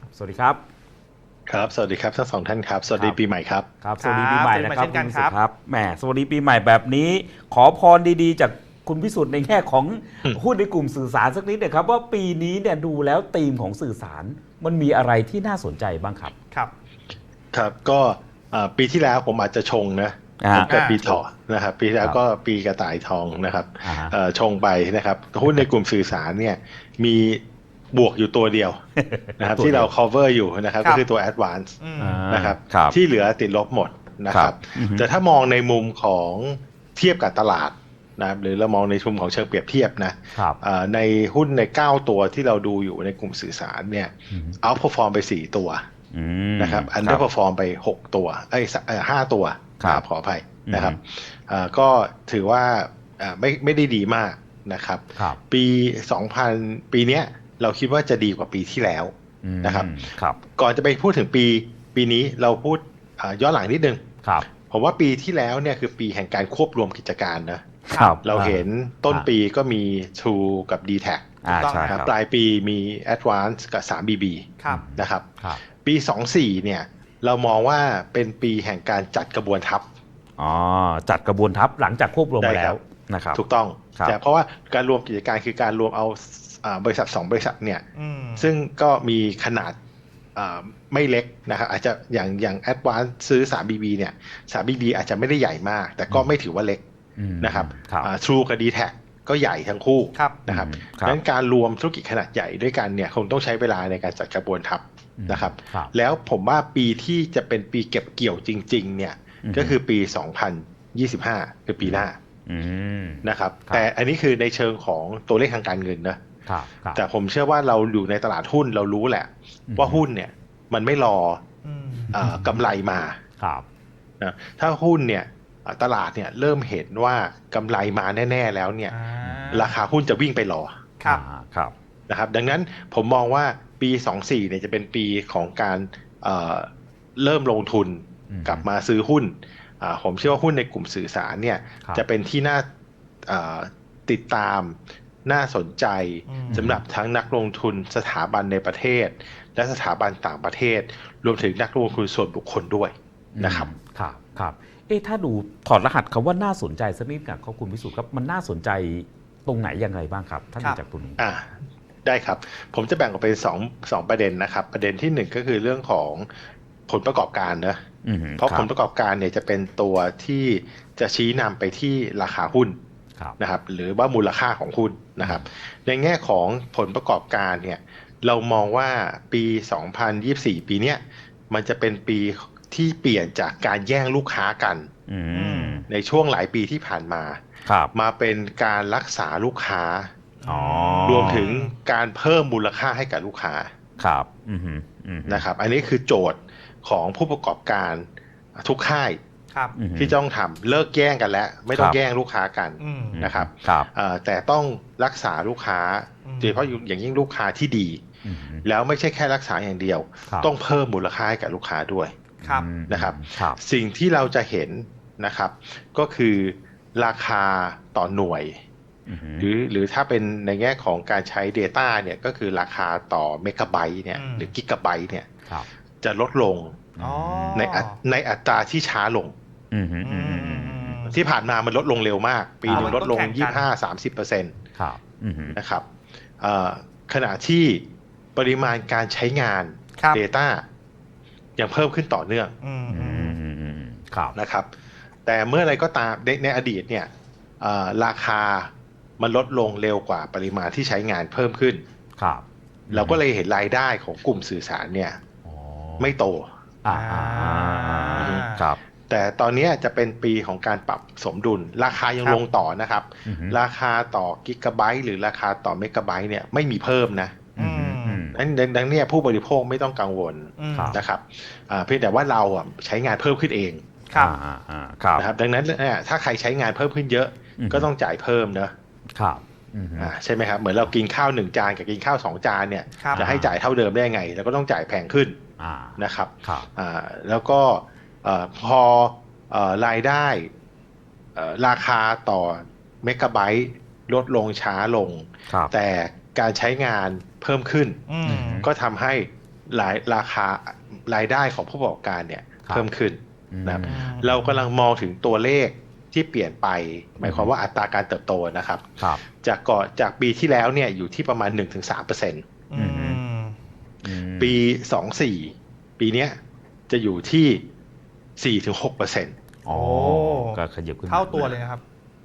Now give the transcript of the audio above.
สวัสดีครับ ครับ สวัสดีครับทั้งสองท่านครับ สวัสดีครับปีใหม่ครับ ครับคสรับวัสดีปีใหม่สวัสดีนะครับเช่นกันณพิครัสุบทธิ์ครับ แหม สวัสดีปีใหม่แบบนี้ ขอพรดีๆ จากคุณพิสุทธิ์ในแง่ของหุ้นในกลุ่มสื่อสารสักนิดหนะครับ ว่าปีนี้เนี่ยดูแล้วธีมของสื่อสารมันมีอะไรที่น่าสนใจบ้างครับ ครับ ครับก็อ่าปีที่แล้วผมอาจจะชงนะ อ่าผมเกิดอ่าปีเถาะนะครับปีที่แล้วครับก็ปีกระต่ายทองนะครับอ่าฮะเอ่อชงไปนะครับหุ้นในกลุ่มสื่อสารเนี่ยมีบวกอยู่ตัวเดียวนะครับตัวเดียวที่เรา cover อยู่นะครับครัก็บคือตัว advance อืมอ่านะครับครับที่เหลือติดลบหมดนะครับอือฮึแต่ถ้ามองในมุมของเทียบกับตลาดนะครับหรือเรามองในมุมของเชิงเปรียบเทียบนะครับอ่าในหุ้นใน 9 ตัวที่เราดูอยู่ในกลุ่มสื่อสารเนี่ยอืมเอาพอฟอร์มไป 4 ตัวอืมนะครับอันดับพอฟอร์มไป 6 ตัวเอ้ยสเอ่อห้าตัวครับ ขออภัยนะครับอืมอ่าก็ถือว่าอ่าไม่ไม่ได้ดีมากนะครับครับ ปี 2000 ปีเนี้ยเราคิดว่าจะดีกว่าปีที่แล้วอืมนะครับครับก่อนจะไปพูดถึงปีปีนี้เราพูดอ่าย้อนหลังนิดนึงครับผมว่าปีที่แล้วเนี่ยคือปีแห่งการควบรวมกิจการนะครับเราเห็นต้นอ่าปีก็มี True กับ d t แทอ่าถูกต้องใช่นะคครัรับบปลายปีมี Advance กับ 3BB ครับนะครับครับ ปี 24เนี่ย เรามองว่าเป็นปีแห่งการจัดกระบวนทัพอ๋อจัดกระบวนทัพหลังจากควบรวมได้มาแล้ครัวบนะครับ ถูกต้องครับแต่เพราะว่าการรวมกิจการคือการรวมเอาอ่าบริษัท2บริษัทเนี่ยอืมซึ่งก็มีขนาดอ่าไม่เล็กนะครับอาจจะอย่างอย่าง Advance ซื้อ 3BB เนี่ย 3BB อาจจะไม่ได้ใหญ่มาก แต่ก็ไม่ถือว่าเล็กอืมนะครับครับอ่า True กับ d t แท ก็ใหญ่ทั้งคู่ครับนะครับอืมครับดังนั้นการรวมธุรกิจขนาดใหญ่ด้วยกันเนี่ยคงต้องใช้เวลาในการจัดกระบวนทัพนะครับครับแล้วผมว่าปีที่จะเป็นปีเก็บเกี่ยวจริง ๆ เนี่ยอืมก็คือปี 2025 คือปีหน้าอืมนะครับครับ แต่อันนี้คือในเชิงของตัวเลขทางการเงินนะครับครับแต่ผมเชื่อว่าเราอยู่ในตลาดหุ้นเรารู้แหละ ว่าหุ้นเนี่ยมันไม่รออืมเอ่อกำไรมาครับนะถ้าหุ้นเนี่ยอ่า ตลาดเนี่ยเริ่มเห็นว่ากำไรมาแน่ ๆ แล้วเนี่ยอ่าราคาหุ้นจะวิ่งไปรอครับอ่าครับนะครับ ดังนั้นผมมองว่าปี 24เนี่ยจะเป็นปีของการเอ่อเริ่มลงทุนอืมกลับมาซื้อหุ้นอ่าผมเชื่อว่าหุ้นในกลุ่มสื่อสารเนี่ยครับจะเป็นที่น่าเอ่อติดตามน่าสนใจอืมสำหรับทั้งนักลงทุนสถาบันในประเทศ และสถาบันต่างประเทศ รวมถึงนักลงทุนส่วนบุคคลด้วยนะครับอืมครับครับ เอ๊ะถ้าดูถอดรหัสคำว่าน่าสนใจสักนิดกับเขาคุณพิสุทธิ์ครับมันน่าสนใจตรงไหนยังไงบ้างครับท่านครับจากตรงนี้อ่าได้ครับ ผมจะแบ่งออกเป็นสองสองประเด็นนะครับ ประเด็นที่หนึ่งก็คือเรื่องของผลประกอบการนะอืมเพราะคบผลประกอบการเนี่ยจะเป็นตัวที่จะชี้นำไปที่ราคาหุ้นครับนะครับ หรือว่ามูลค่าของหุ้นนะครับ ในแง่ของผลประกอบการเนี่ย เรามองว่าปี 2024 ปีเนี้ยมันจะเป็นปี ที่เปลี่ยนจากการแย่งลูกค้ากันอืมในช่วงหลายปีที่ผ่านมาครับมาเป็นการรักษาลูกค้าอ๋อรวมถึงการเพิ่มมูลค่าให้กับลูกค้าครับอืมฮึอืมฮึนะครับ อันนี้คือโจทย์ของผู้ประกอบการทุกค่ายครับอืมฮึที่ต้องทำเลิกแย่งกันแล้ว ไม่ต้อคงรับแย่งลูกค้ากันอืมนะครับครับเอ่อแต่ต้องรักษาลูกค้าอืมโดยเฉพาะอย่างยิ่งลูกค้าที่ดีอืมฮึแล้วไม่ใช่แค่รักษาอย่างเดียวครับต้องเพิ่มมูลค่าให้กับลูกค้าด้วยครับอืม นะครับครับสิ่งที่เราจะเห็นนะครับ ก็คือราคาต่อหน่วยอืมฮึหรือหรือถ้าเป็นในแง่ของการใช้ Data เนี่ยก็คือราคาต่อเมกะไบต์เนี่ยอืมหรือกิกะไบต์เนี่ยครับจะลดลงอ๋อในอัตในอัตราที่ช้าลงอืมฮึอือืมมอืฮึมอืมที่ผ่านมามันลดลงเร็วมาก ปีหนึ่มังนลต้ดองลงแข่งกัน25 30เปอร์เซ็นต์ครับอืมฮึนะครับเอ่อขณะที่ปริมาณการใช้งานครับ Data ยังเพิ่มขึ้นต่อเนื่องอืมอือืมมอืมอืมครับนะครับ แต่เมื่อไรก็ตามในในอดีตเนี่ยเอ่อราคามันลดลงเร็วกว่าปริมาณที่ใช้งานเพิ่มขึ้นครับ เราก็เลยเห็นรายได้ของกลุ่มสื่อสารเนี่ยอ๋อไม่โตอ่าอ่าอ่าอ่าครับ แต่ตอนเนี้ยจะเป็นปีของการปรับสมดุล ราคายังครับลงต่อนะครับอืมฮึราคาต่อกิกะไบต์หรือราคาต่อเมกะไบต์เนี่ยไม่มีเพิ่มนะ อืมฮึอืมดังดังดังเนี้ยผู้บริโภคไม่ต้องกังวลอืมครับนะครับอ่าเพียงแต่ว่าเราอะใช้งานเพิ่มขึ้นเองครับอ่าอ่าครับนะครับ ดังนั้นเนี่ยถ้าใครใช้งานเพิ่มขึ้นเยอะอืมก็ต้องจ่ายเพิ่มเนอะครับอืมฮึอ่าใช่ไหมครับเหมือนเรากินข้าวหนึ่งจานกับกินข้าวสองจานเนี่ยครับจะให้จ่ายเท่าเดิมได้ไงเราก็ต้องจ่ายแพงขึ้นอ่านะครับครับอ่าแล้วก็เอ่อพอเอ่อรายได้เอ่อราคาต่อเมกะไบต์ลดลงช้าลงครับแต่ การใช้งานเพิ่มขึ้นอืมก็ทำให้หลายราคารายได้ของผู้ประกอบการเนี่ยครับเพิ่มขึ้นนะครับอืมเรากำลังมองถึงตัวเลขที่เปลี่ยนไป หมายความว่าอัตราการเติบโตนะครับครับจากก่อนจากปีที่แล้วเนี่ยอยู่ที่ประมาณ 1-3%เอืมอืมปี24ปีเนี้ยจะอยู่ที่4-6%อ๋อโอ้ก็ขยับขึ้นเท่าตัวเลยนะครับ